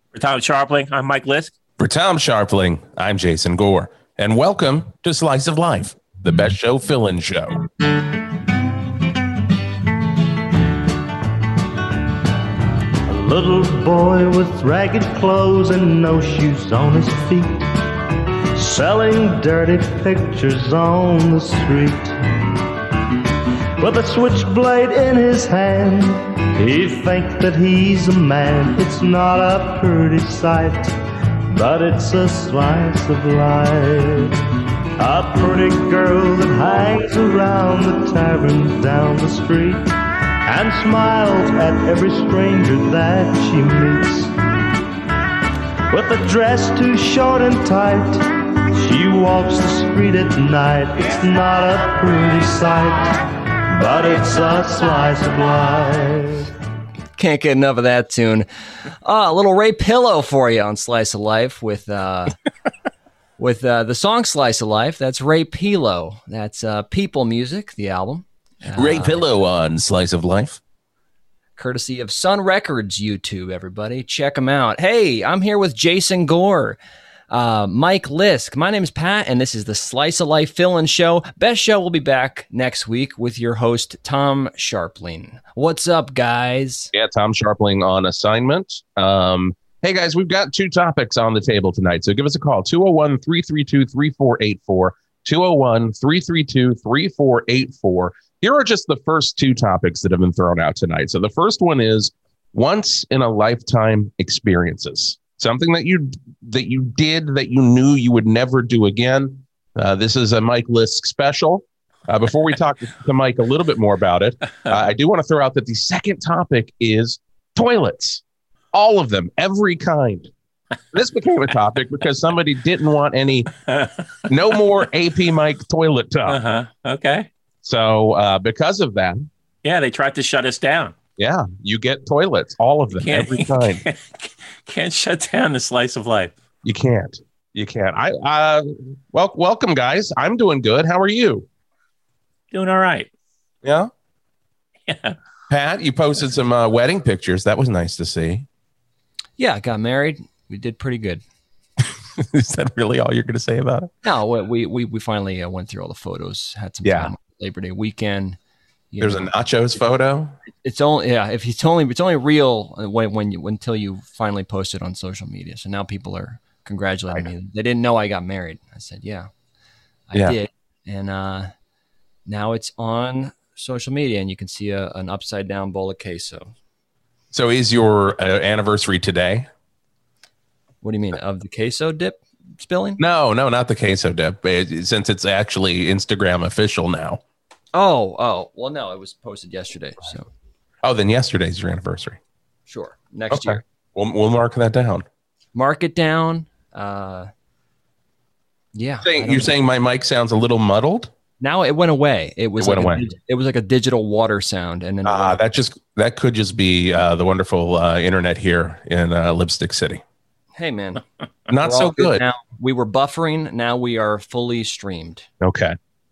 For Tom Sharpling, I'm Mike Lisk. For Tom Sharpling, I'm Jason Gore. And welcome to Slice of Life, the best show fill in show. A little boy with ragged clothes and no shoes on his feet, selling dirty pictures on the street. With a switchblade in his hand, he thinks that he's a man. It's not a pretty sight, but it's a slice of life. A pretty girl that hangs around the tavern down the street and smiles at every stranger that she meets. With a dress too short and tight, she walks the street at night. It's not a pretty sight, but it's a slice of life. Can't get enough of that tune. Ah, a little Ray Pillow for you on Slice of Life with uh, with uh, the song Slice of Life. That's Ray Pillow. That's uh, People Music, the album, Ray Pillow on Slice of Life. courtesy of Sun Records YouTube. Everybody, check them out. Hey, I'm here with Jason Gore. Uh, Mike Lisk. My name's Pat, and this is the Slice of Life Fill-In Show. Best Show will be back next week with your host Tom Sharpling. What's up, guys? Yeah, Tom Sharpling on assignment. Um, hey, guys, we've got two topics on the table tonight. So give us a call 201 332 3484. 201 332 3484. Here are just the first two topics that have been thrown out tonight. So the first one is once in a lifetime experiences. Something that you that you did that you knew you would never do again. Uh, this is a Mike Lisk special. Uh, before we talk to Mike a little bit more about it, uh, I do want to throw out that the second topic is toilets, all of them, every kind. This became a topic because somebody didn't want any, no more AP Mike toilet Uh talk. huh. Okay. So, uh, because of that, Yeah, they tried to shut us down. yeah, you get toilets, all of them, Can't, every time. can't, can't shut down the slice of life. You can't. You can't. I, uh, well, welcome, guys. I'm doing good. How are you? Doing all right. Yeah. Yeah. Pat, you posted some uh, wedding pictures. That was nice to see. Yeah, got married. We did pretty good. Is that really all you're going to say about it? No, we- we we we finally uh, went through all the photos. Had some Yeah. time on Labor Day weekend. You There's a know, nachos photo. It's only yeah. If it's only it's only real uh, when when you until you finally post it on social media. So now people are congratulating me. They didn't know I got married. I said yeah, I Yeah. did. And uh, now it's on social media, and you can see a, an upside down bowl of queso. So, is your uh, anniversary today? What do you mean of the queso dip spilling? No, no, not the queso dip. It- since it's actually Instagram official now. Oh oh well no, it was posted yesterday. So Oh, then yesterday's your anniversary. sure next year. We'll, we'll mark that down. mark it down. Uh, yeah, I Saying, don't you're know. saying my mic sounds a little muddled? now it went away. It was It went like a away. dig- it was like a digital water sound, and then Uh, that just that could just be uh, the wonderful uh, internet here in uh, Lipstick City. hey man, we're Not so all good. Now we were buffering. Now we are fully streamed. Okay.